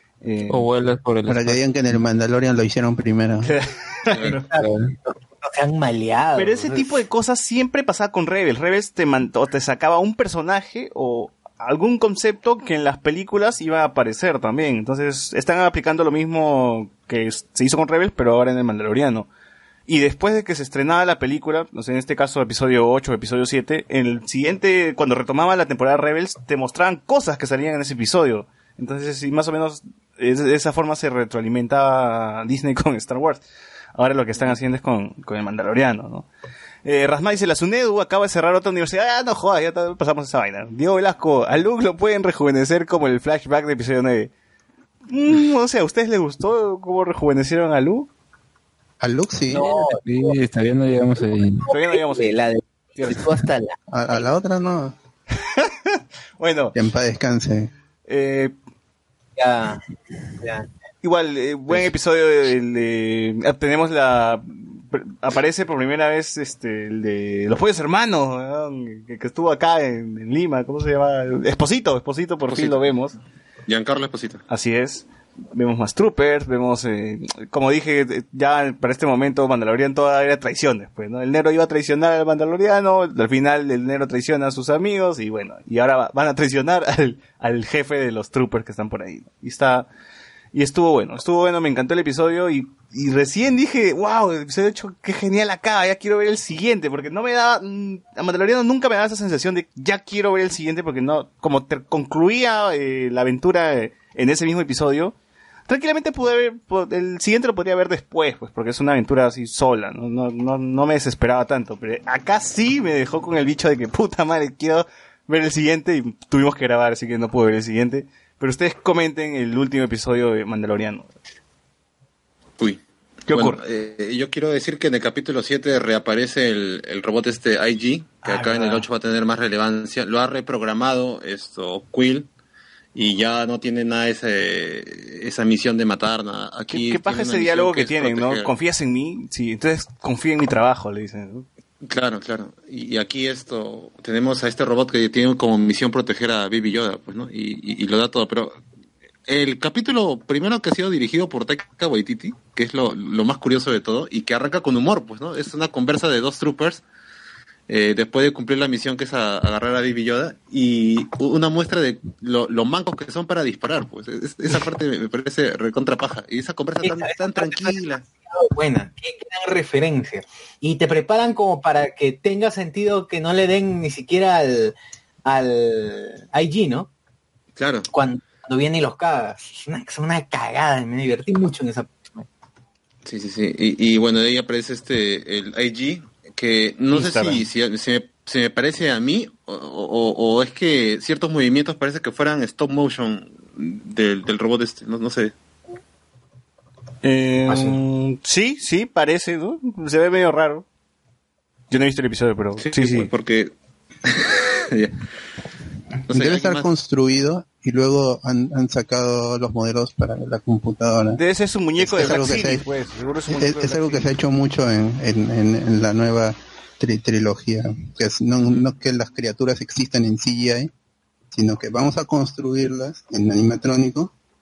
eh, O vuelas por el Para que digan que en el Mandalorian lo hicieron primero. No se han maleado. Pero ese tipo de cosas siempre pasaba con Rebels. Rebels te, man- o te sacaba un personaje o algún concepto que en las películas iba a aparecer también. Entonces están aplicando lo mismo que se hizo con Rebels, pero ahora en el Mandaloriano. Y después de que se estrenaba la película, no sé, en este caso episodio 8 o episodio 7, en el siguiente, cuando retomaba la temporada Rebels, te mostraban cosas que salían en ese episodio. Entonces, sí, más o menos, de esa forma se retroalimentaba Disney con Star Wars. Ahora lo que están haciendo es con, con el Mandaloriano, ¿no? Eh, Rasma dice, la SUNEDU acaba de cerrar otra universidad. Ah, no jodas, ya pasamos esa vaina. Diego Velasco, a Luke lo pueden rejuvenecer como el flashback de episodio 9. Mm, o sea, ¿a ustedes les gustó cómo rejuvenecieron a Luke? A Luke sí. No, Sí, todavía no llegamos ahí. Todavía no llegamos ahí. la de hasta la A, a la otra no. Bueno, Que en paz descanse. eh, ya, ya. igual, eh, buen episodio de, ah, tenemos la, aparece por primera vez este, el de los pollos hermanos, que, que estuvo acá en, en Lima, ¿cómo se llama? Esposito, Esposito, por fin Esposito. lo vemos. Giancarlo Esposito. Así es. Vemos más troopers, vemos, eh, como dije, eh, ya para este momento Mandalorian toda era traiciones, pues, ¿no? El Nero iba a traicionar al Mandaloriano, al final el Nero traiciona a sus amigos y bueno, y ahora va- van a traicionar al, al jefe de los troopers que están por ahí. Y está, y estuvo bueno, estuvo bueno, me encantó el episodio y, y recién dije, wow, el episodio 8, qué genial acá, ya quiero ver el siguiente, porque no me daba, mm, a Mandaloriano nunca me daba esa sensación de ya quiero ver el siguiente, porque no, como ter- concluía eh, la aventura eh, en ese mismo episodio, tranquilamente pude ver, po- el siguiente lo podría ver después, pues, porque es una aventura así sola, no, no, no, no me desesperaba tanto, pero acá sí me dejó con el bicho de que puta madre, quiero ver el siguiente y tuvimos que grabar, así que no pude ver el siguiente. Pero ustedes comenten el último episodio de Mandaloriano. Uy. ¿Qué Bueno, ocurre? eh, yo quiero decir que en el capítulo 7 reaparece el, el robot este IG, que Ah, acá en el verdad. 8 va a tener más relevancia. Lo ha reprogramado esto Quill y ya no tiene nada ese, esa misión de matar nada. Aquí ¿Qué, qué una ese diálogo que, tienen, no? ¿Confías en mí? Sí, entonces confía en mi trabajo, le dicen. ¿no? Claro, claro. Y, y aquí esto, tenemos a este robot que tiene como misión proteger a Baby Yoda, pues, ¿no? Y, y- y lo da todo. Pero el capítulo primero que ha sido dirigido por Taika Waititi, que es lo, lo más curioso de todo, y que arranca con humor, pues, ¿no? Es una conversa de dos troopers eh, después de cumplir la misión que es a- agarrar a Baby Yoda y una muestra de lo, lo mancos que son para disparar, pues. Es- esa parte me parece recontra paja. Y esa conversa tan, Esa- tranquila. buena, qué gran referencia. Y te preparan como para que tenga sentido que no le den ni siquiera al, al IG, ¿no? Claro. Cuando, cuando viene y los cagas. Es una, una cagada, me divertí mucho en esa. Sí, sí, sí. Y, y bueno, de ahí aparece este, el IG, que no Instagram. sé si, si, si me, si me parece a mí o, o- o es que ciertos movimientos parece que fueran stop motion del, del robot este, no, no sé. Eh, ¿Ah, sí? sí, sí, parece, ¿no? Se ve medio raro. Yo no he visto el episodio, pero sí, sí. Porque... Ya. No sé, Debe ¿alguien estar más? construido y luego han, han sacado los modelos para la computadora. Debe ser su muñeco Es de algo se- City, pues. Seguro es un Es, muñeco de es algo que se ha hecho mucho en, en, en- en la nueva tri- trilogía, que es no, no que las criaturas existan en CGI, sino que vamos a construirlas en animatrónico